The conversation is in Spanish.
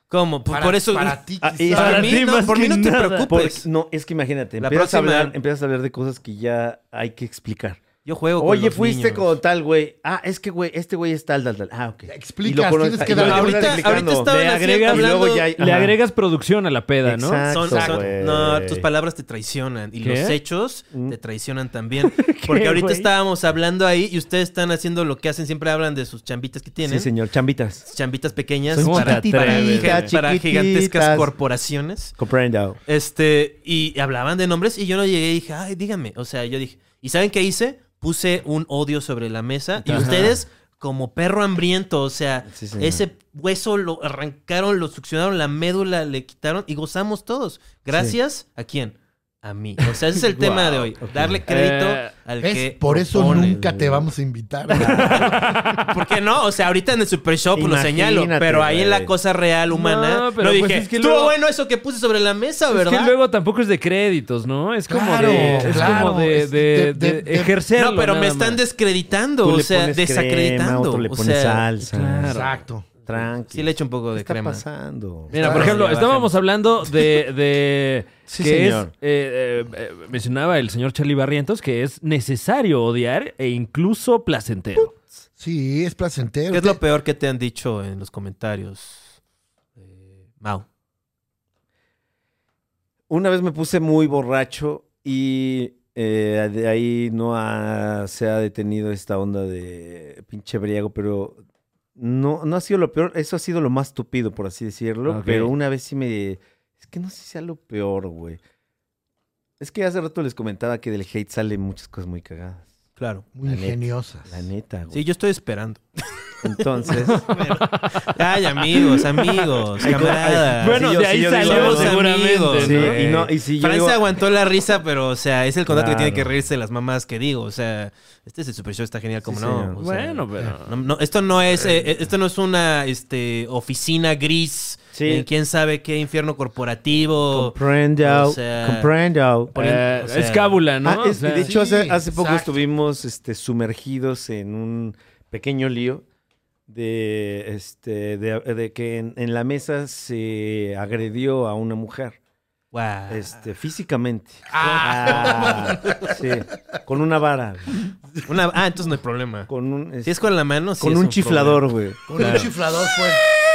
¿Cómo? Pues Por, Para- por eso. Para ti, Ah, quizá. y- Para Para mí, ti no, más por mí que no te nada. preocupes. Porque- no, es que imagínate, pues, La empiezas, próxima- a hablar, empiezas a hablar de cosas que ya hay que explicar. Yo juego con Oye, los fuiste niños. con tal güey. Ah, es que güey, este güey es tal, tal, tal. Ah, ok. Explicas, tienes que y lo dar- conoces Ahorita- ahorita explicando. estaban Le así agregas y hablando- luego ya- Le ajá. agregas producción a la peda, ¿no? Exacto. Son- son- güey. no, tus palabras te traicionan y ¿Qué? los hechos te traicionan también. Porque ahorita güey? estábamos hablando ahí y ustedes están haciendo lo que hacen, siempre hablan de sus chambitas que tienen. Sí, señor, chambitas. Chambitas pequeñas Son para, chiquititas, para- chiquititas. para gigantescas corporaciones. Comprendo. Este, y hablaban de nombres y yo no llegué y dije, ay, dígame. O sea, yo dije, ¿y saben qué hice? Puse un odio sobre la mesa y ustedes, como perro hambriento, o sea, Sí, señor. ese hueso lo arrancaron, lo succionaron, la médula le quitaron y gozamos todos. Gracias a quién? A mí. O sea, ese es el tema de hoy. Darle crédito Eh, al Es que. por eso propone. nunca te vamos a invitar. ¿Por qué no? O sea, ahorita en el Super Show pues, lo Imagínate, señalo, pero ahí en la güey. cosa real, humana, No, no, pero pues dije, es que estuvo luego- bueno eso que puse sobre la mesa, ¿verdad? Es que luego tampoco es de créditos, ¿no? Es como Claro, de, es claro, como de, es de, de- de- de de- ejercerlo. No, pero me nada están más. descreditando, Tú o le sea, pones crema, desacreditando. otro le o pones sea, salsa. Exacto. Tranqui. Sí le echo un poco ¿Qué de está crema. pasando? Mira, por Claro, ejemplo, ya estábamos hablando de, de Sí, que señor. es eh, eh, eh, mencionaba el señor Charlie Barrientos que es necesario odiar e incluso placentero. Sí, es placentero. ¿Qué es lo peor que te han dicho en los comentarios, eh, Mau? Una vez me puse muy borracho y eh, de ahí no ha- se ha detenido esta onda de pinche briago, pero no, no ha sido lo peor. Eso ha sido lo más tupido, por así decirlo. Ok. Pero una vez sí me. Es que no sé si sea lo peor, güey. Es que hace rato les comentaba que del hate salen muchas cosas muy cagadas. Claro. Muy La neta. ingeniosas. La neta, güey. Sí, yo estoy esperando. Entonces. Ay, amigos, amigos, camaradas. Bueno, Sí, yo- de sí, ahí yo digo, salió somos seguramente. amigos, sí, ¿no? y no, y si yo Fran digo- se aguantó la risa, pero, o sea, es el contrato que tiene que Claro. reírse de las mamás que digo. O sea, este es el super show, está genial, como no. señor. O sea, Bueno, pero No, no, esto no es eh, eh, esto no es una este, oficina gris Sí. en quién sabe qué infierno corporativo Comprendo. o sea, comprendo. eh, o sea- es cábula, ¿no? Ah, O es- sea, de hecho, sí, hace, hace poco exacto. estuvimos este, sumergidos en un pequeño lío de, este, de, de que en, en la mesa se agredió a una mujer Guau. este, físicamente. Ah, sí, con una vara, güey, Una- ah entonces no hay problema con un, si es con la mano sí con es un chiflador, güey. Con un chiflador fue.